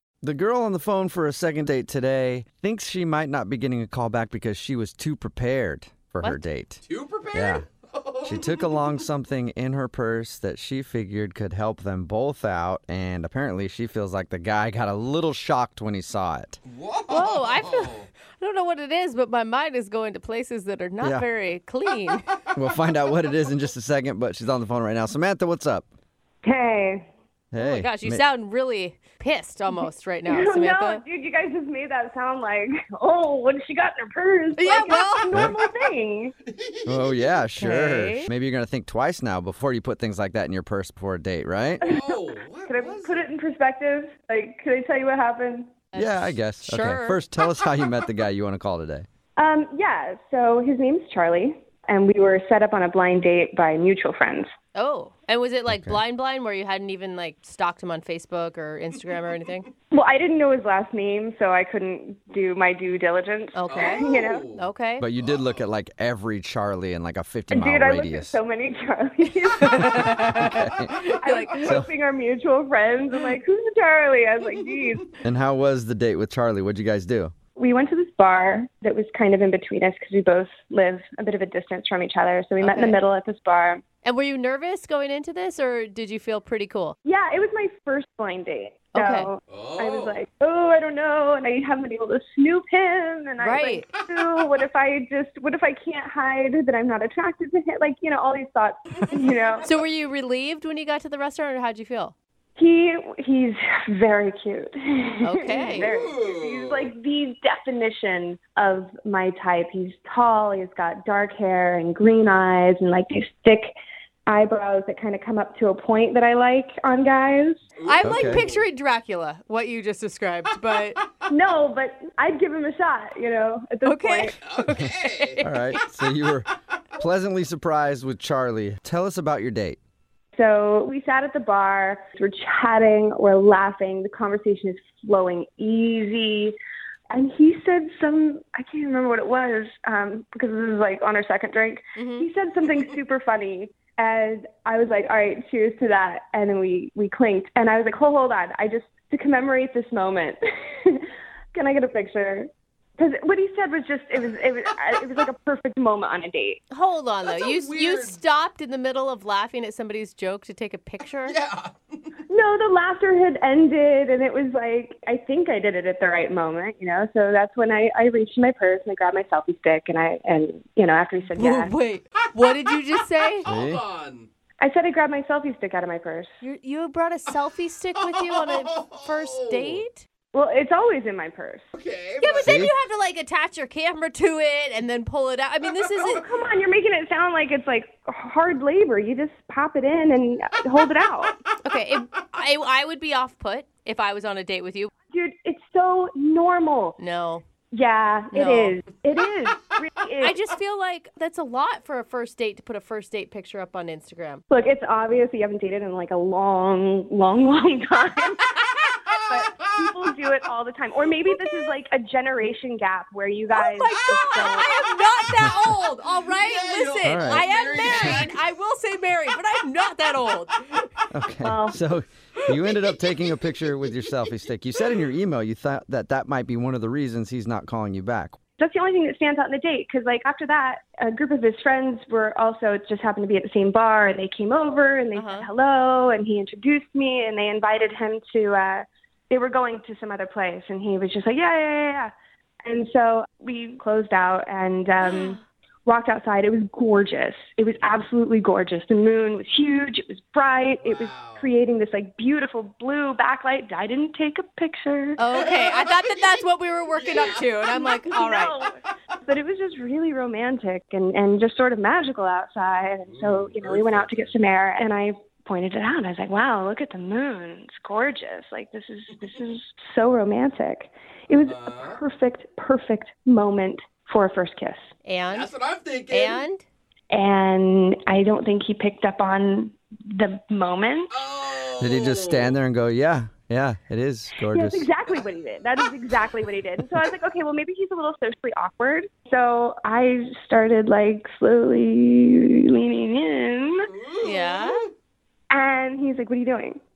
The girl on the phone for a second date today thinks she might not be getting a call back because she was too prepared for her date. Too Yeah. prepared? Oh. She took along something in her purse that she figured could help them both out, and apparently she feels like the guy got a little shocked when he saw it. Whoa, I feel I don't know what it is, but my mind is going to places that are not Yeah. very clean. We'll find out what it is in just a second, but she's on the phone right now. Samantha, what's up? Hey. Hey. Oh my gosh, you Ma- sound really pissed almost right now, No, Oh, Samantha. dude, you guys just made that sound like, oh, what she got in her purse. Yeah, like, that's a normal thing. Oh yeah, sure. Okay. Maybe you're gonna think twice now before you put things like that in your purse before a date, right? Oh, what Could I was put it in perspective? Like, could I tell you what happened? yeah, I guess. Okay. sure. First, tell us how you met the guy you want to call today. Um, yeah, so his name's Charlie, and we were set up on a blind date by mutual friends. Oh, and was it like blind blind where you hadn't even like stalked him on Facebook or Instagram or anything? Well, I didn't know his last name, so I couldn't do my due diligence. Okay. You know? Okay. But you did look at like every Charlie in like a 50 mile Dude, I looked at radius. so many Charlies. I was hoping our mutual friends. I'm like, who's the Charlie? I was like, geez. and how was the date with Charlie? What'd you guys do? we went to this bar that was kind of in between us because we both live a bit of a distance from each other. So we met in the Okay. middle at this bar. And were you nervous going into this or did you feel pretty cool? Yeah, it was my first blind date. So Okay. I was like, oh, I don't know, and I haven't been able to snoop him, and I was like, oh, what if I just, what if I can't hide that I'm not attracted to him? Like, you know, all these thoughts. You know, So were you relieved when you got to the restaurant or how'd you feel? he he's very cute. Okay. He's very cute. He's like the definition of my type. He's tall. He's got dark hair and green eyes and like these thick eyebrows that kind of come up to a point that I like on guys. I'm like Okay. picturing Dracula, what you just described, but No, but I'd give him a shot. You know, at this Okay. point. okay. All right. So you were pleasantly surprised with Charlie. Tell us about your date. So we sat at the bar, we're chatting, we're laughing, the conversation is flowing easy. And he said some, I can't remember what it was, um, because this is like on our second drink. He said something super funny. And I was like, all right, cheers to that. And then we, we clinked. And I was like, hold, hold on. I just, to commemorate this moment, can I get a picture? Because what he said was just, it was, it was, it was like a perfect moment on a date. hold on though. That's a You you weird- stopped in the middle of laughing at somebody's joke to take a picture? Yeah. No, the laughter had ended, and it was like I think I did it at the right moment, you know. So that's when I I reached in my purse and I grabbed my selfie stick, and I and you know after he said yeah, Wait, what did you just say? Hold on. I said I grabbed my selfie stick out of my purse. you you brought a selfie stick with you on a first date? Well, it's always in my purse. Okay. Yeah, but then See? you have to like attach your camera to it and then pull it out. I mean, this isn't. Come on, you're making it sound like it's like hard labor. You just pop it in and hold it out. Okay, it, I I would be off put if I was on a date with you. Dude, it's so normal. No, Yeah, it No. is. It is. It really is. I just feel like that's a lot for a first date to put a first date picture up on Instagram. Look, it's obvious you haven't dated in like a long, long, long time. but people do it all the time. Or maybe this is like a generation gap where you guys. just don't- I am not that old. All right, listen, All right. I am married. I will say married, but I'm not that old. Okay. Oh. So you ended up taking a picture with your selfie stick. You said in your email you thought that that might be one of the reasons he's not calling you back. That's the only thing that stands out in the date. Because like after that, a group of his friends were also just happened to be at the same bar, and they came over and they said hello, and he introduced me, and they invited him to. uh They were going to some other place, and he was just like, yeah, yeah, yeah. yeah. And so we closed out and. um Walked outside. It was gorgeous. It was absolutely gorgeous. The moon was huge. It was bright. It was creating this like beautiful blue backlight. I didn't take a picture. Okay, I thought that that's what we were working up to, and I'm like, all right. No. But it was just really Mm, romantic and, and just sort of magical outside. And so, you know, we went out to get some air and I pointed it out. I was like, "Wow, look at the moon. It's gorgeous. Like this is this is so romantic." It was Uh-huh. a perfect perfect moment for a first kiss. And That's what I'm thinking. and And I don't think he picked up on the moment. Oh. Did he just stand there and go, yeah, yeah, it is gorgeous? That's exactly what he did. That is exactly what he did. And so I was like, okay, well maybe he's a little socially awkward. So I started like slowly leaning in, yeah. Mm. and he's like, "What are you doing?"